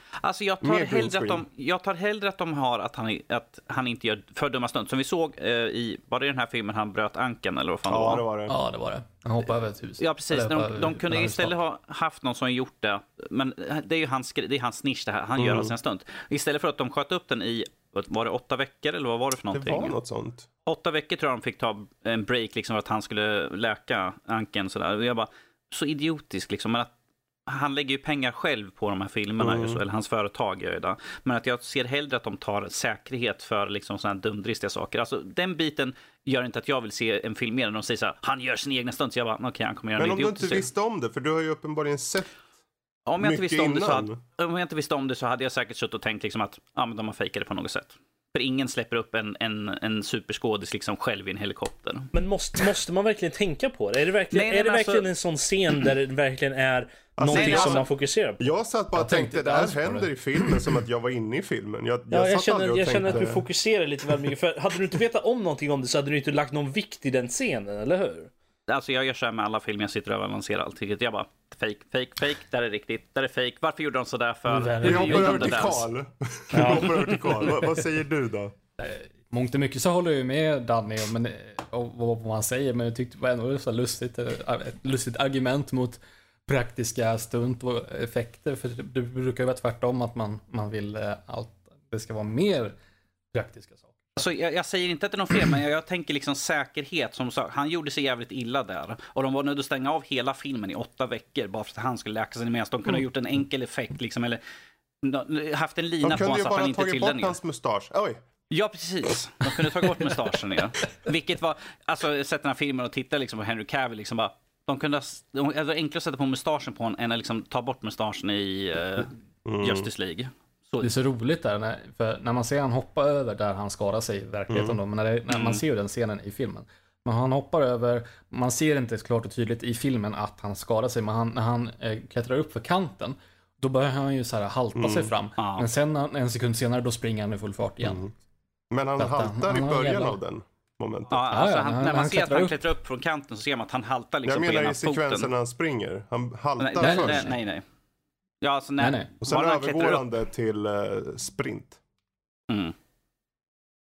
Alltså jag tar, hellre att de, jag tar hellre att de har att han, att han inte gör för dumma stunt. Som vi såg eh, i, var det den här filmen han bröt ankeln eller vad fan Ja, det det var? det. Ja, det var det. Han hoppade över ett hus. Ja, precis. De, över- de kunde istället ha haft någon som gjort det. Men det är ju hans, det är hans nisch det här. Han gör Mm. all sin stunt. Istället för att de sköt upp den i, var det åtta veckor eller vad var det för Det någonting? var något sånt. Åtta veckor tror jag de fick ta en break liksom för att han skulle läka ankeln sådär. Och Jag bara, så idiotisk liksom. Men att han lägger ju pengar själv på de här filmerna, Mm. eller hans företag gör ju det. Men att jag ser hellre att de tar säkerhet för liksom sådana här dumdristiga saker. Alltså den biten gör inte att jag vill se en film mer än de säger så här, han gör sina egna stunts. Jag bara, okej, han kommer göra Men en om du inte visste om det, för du har ju uppenbarligen sett om jag, inte visste om, det så innan. hade, om jag inte visste om det så hade jag säkert suttit och tänkt liksom att ja, men de har fejkat det på något sätt. För ingen släpper upp en, en, en superskådis liksom själv i en helikopter. Men måste, måste man verkligen tänka på det? Är det verkligen, Nej, nej, är det alltså- verkligen en sån scen där det verkligen är någonting nej, som alltså- man fokuserar på? Jag satt bara och Jag tänkte, tänkte det här på händer det. i filmen som att jag var inne i filmen. Jag, Ja, jag, känner, och jag känner att du tänkte- fokuserar lite väl mycket. För hade du inte vetat om någonting om det så hade du inte lagt någon vikt i den scenen, eller hur? Alltså jag gör så här med alla filmer jag sitter och överlanserar alltid. Jag bara, fake, fake, fake, där är riktigt, där är fake. Varför gjorde de sådär för? Nu vänder Vi det hoppar över till där? Karl. Vi hoppar över till Karl. Vad, säger du då? Mångt och mycket så håller jag med Danny om men, och vad han säger, men jag tyckte det var ändå så lustigt, eh, ett lustigt argument mot praktiska stunt och effekter. För det brukar ju vara tvärtom att man, man vill eh, allt, det ska vara mer praktiska saker. Alltså, jag, jag säger inte att det är något fel, men jag, jag tänker liksom säkerhet. Som sagt, han gjorde sig jävligt illa där. Och de var nödda att stänga av hela filmen i åtta veckor bara för att han skulle läka sig medan de kunde ha gjort en enkel effekt liksom, eller haft en lina De på kunde honom ju så att han bara inte tagit trillade bort ner. hans mustasch. Oj, Ja, precis. De kunde ta bort mustaschen ner. Vilket var, alltså jag sett den här filmen och tittat liksom på Henry Cavill liksom bara, de kunde ha, de, alltså, enklare att sätta på mustaschen på honom än att liksom ta bort mustaschen i eh, Mm. Justice League. Så- det är så roligt där, när, för när man ser han hoppa över där han skadar sig i verkligheten då, men när, det, när man Mm. ser ju den scenen i filmen. Men han hoppar över, man ser inte klart och tydligt i filmen att han skadar sig, men han, när han eh, klättrar upp för kanten, då börjar han ju så här halta sig fram. Ja. Men sen en sekund senare, då springer han i full fart igen. Mm. Men han han- haltar i början jävla- av den momentet. Ja, alltså ja, han, när man han ser att han upp. klättrar upp från kanten så ser man att han haltar Jag liksom på menar ena i sekvensen foten. när han springer. Han haltar Nej, nej, först. nej, nej, nej. Ja, alltså när, Nej, nej. Och sen bara övergår han det till eh, sprint. Mm.